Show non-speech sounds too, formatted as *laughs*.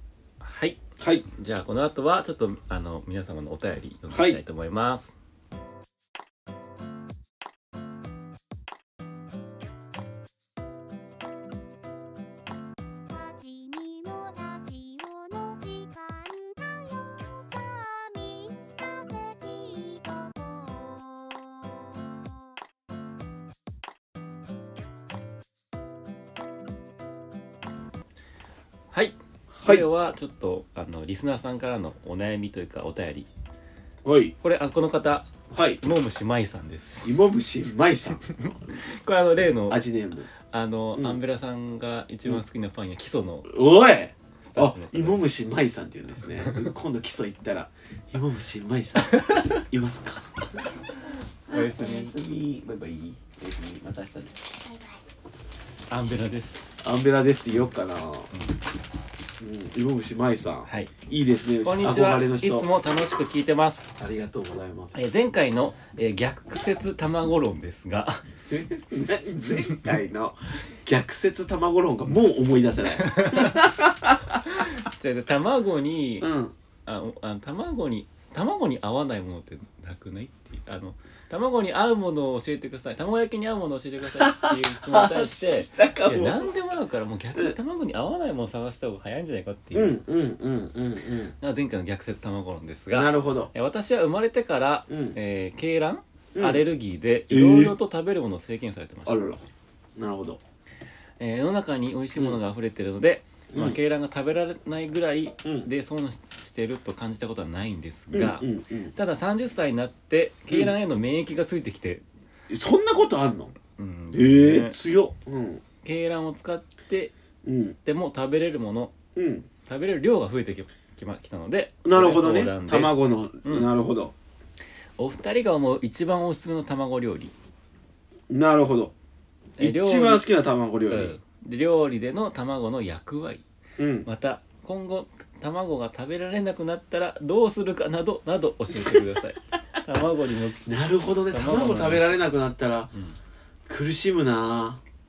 はいはいじゃあこの後はちょっとあの皆様のお便り読んでいきたいと思います、立ち見も立ちをの時間だよさあみんなで聞いとこうはいは今い日はちょっとあのリスナーさんからのお悩みというかお便りはいこれあこの方はい芋虫舞さんです芋虫舞さ *laughs* んこれあの例の味ネームあの、うんアンベラさんが一番好きなパンや基礎のおいスタッあフの方芋虫舞さんって言うんです *laughs* ね今度基礎行ったら芋虫舞さんいますかおやすおやみすみバイバイおやすみまた明日ねバイバイアンベラですアンベラですって言おうかな、うん、芋虫舞さんはいいいですねこんにちは憧れのいつ人も楽しく聞いてますありがとうございますえー前回の、えー逆説卵論で *laughs* すが前回の逆説卵論がもう思い出せない。じゃあ卵に、うん。あおあの卵に卵に合わないものってなくないっていうあの卵に合うものを教えてください卵焼きに合うものを教えてくださいっていう質問に対 *laughs* してたかいやも。何でも合うからもう逆に卵に合わないものを探した方が早いんじゃないかっていうんう、うんうんうんが前回の逆説卵論ですうん。ながるほど。えー私は生まれてから、うんえー鶏卵、うんアレルギーでえーいろいろと食べるものを制限されてました、あらら。なるほど。えー世の中に美味しいものが溢れてるので、うんまあ、鶏卵が食べられないぐらいうんで損ししてると感じたことはないんですうんうが、んうんただ30歳になって鶏卵への免疫がついてきて、え。そんなことあんの？うんええね強っ。うん鶏卵を使ってうんでも食べれるものうん。食べれる量が増えてききまきたのでなるほどねこれ相談。です卵のうんなるほど。お二人が思う一番おすすめの卵料理なるほど。え一番好きな卵料理。うんで料理での卵の役割うん。また今後卵が食べられなくなったらどうするかなどなど教えてく *laughs* ださい卵にもなるほどね。卵の卵食べられなくなったらうん苦しむな。